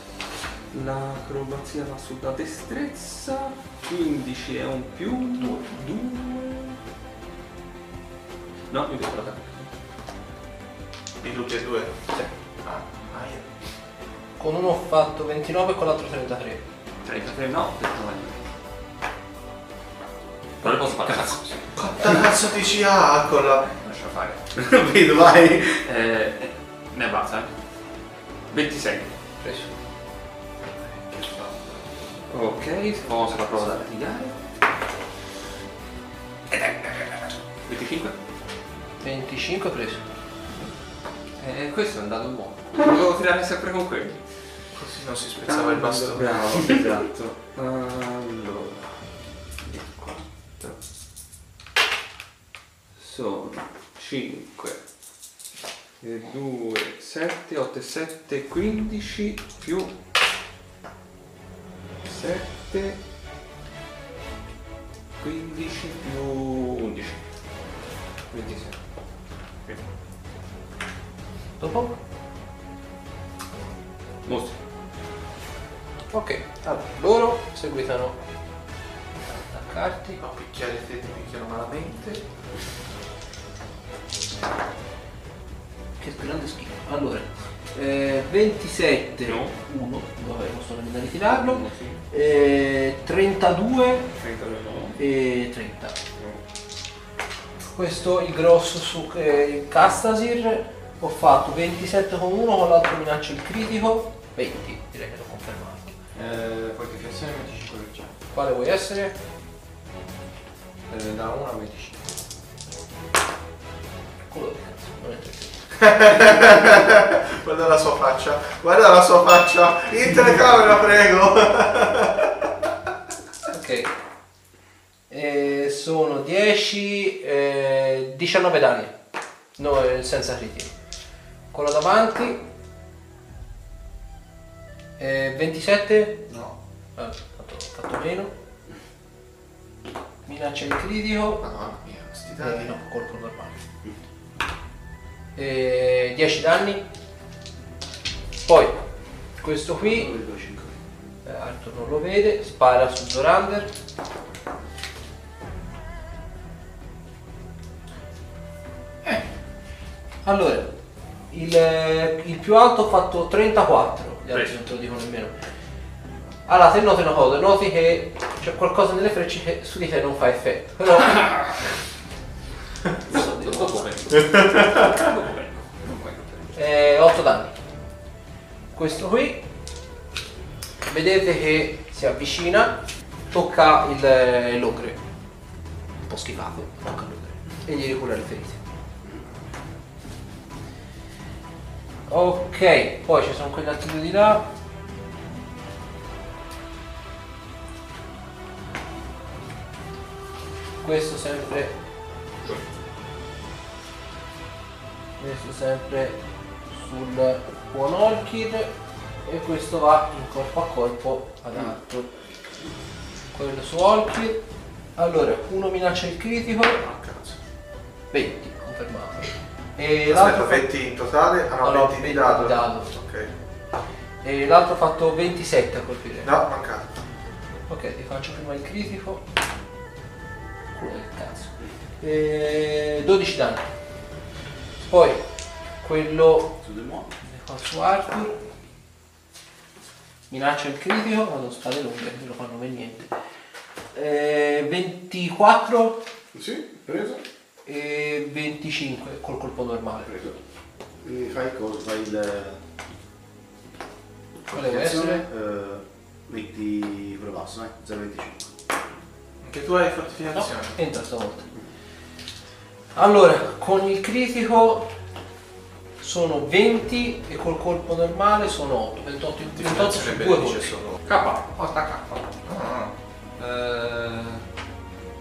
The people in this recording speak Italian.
L'acrobazia va sulla destrezza. 15 è un più. 2. No, mi devo la Di tutti e due? Sì. Ah, aia. Con uno ho fatto 29 e con l'altro 33. 33 no, perché non è Però le posso fare cazzo. Quanta cazzo dici ha con la... Lascia fare. Vedo, vai. Eh, eh, ne basta. eh. 26. Preso. Ok, vamos alla prova da litigare. Ed è- 25? 25 preso. Eh, questo è andato buono. Devo tirare sempre con quelli. Così non si spezzava il bastone. Bravo, esatto. Allora. E 4. Sono 5. 2, 7, 8, 7, 15 più 7, 15 più 11. 26. Dopo? Mostri. Ok, allora loro seguitano ad attaccarti. No, picchiare te ti picchiano malamente. Che grande schifo. Allora, eh, 27, No. 1, dove non sono da ritirarlo. Eh, 32 32 no. e 30. Questo il grosso su eh, il Castasir. Ho fatto 27 con uno, con l'altro minaccio il critico. 20, direi che l'ho confermato. Eh, fortificazione 25%. Quale vuoi essere? Eh, da 1 a 25. Quello di cazzo, non è interessante. Guarda la sua faccia, guarda la sua faccia. In telecamera, prego. Ok. Eh, sono 10, eh, 19 danni. No, eh, senza critico. Quello davanti. Eh, 27. No. Eh, ho fatto, ho fatto meno. Minaccia il critico. Mamma mia, sti Eh, dadi. no, colpo normale. Eh, 10 danni. Poi questo qui Vedo 5. eh, Arthur non lo vede, spara su Zorander. Eh, Allora, il, eh, il più alto ho fatto 34, gli altri Preso. non te lo dico nemmeno. Allora, te noti una cosa, noti che c'è qualcosa nelle frecce che su di te non fa effetto. Però... Non so dire. Dopo vengo. Dopo vengo. Non vengo. Eh, 8 danni. Questo qui, vedete che si avvicina, tocca il eh, l'ogre. Un po' schifato, tocca l'ogre. E gli ricura le ferite. Ok, poi ci sono quegli altri due di là. Questo sempre questo sempre sul buon Orchid e questo va in corpo a corpo ad Mm. Arthur quello su Orchid allora uno minaccia il critico Ah, cazzo. 20 confermato e Aspetta, l'altro, 20 in totale? Ah, No, no, no, 20 di 20 di dado. dado. Ok. fa- e l'altro ha fatto 27 a colpire No, mancato. ok ti faccio prima il critico quello del cazzo E 12 danni poi quello Su due muovi. Qua su Arthur minaccia il critico ma non spade lunghe non lo fanno per niente Eh, 24 Sì, preso. e 25 col colpo normale Preso. Quindi fai cosa? Fai il. Quale deve essere? Eh, 20 quello basso, eh? 0,25. Anche tu hai no, fortificazione. entra stavolta allora con il critico sono 20 e col colpo normale sono 8. 28, 28 su Sarebbe 2 dice colpi. solo- K. Porta K. Ah, Eh,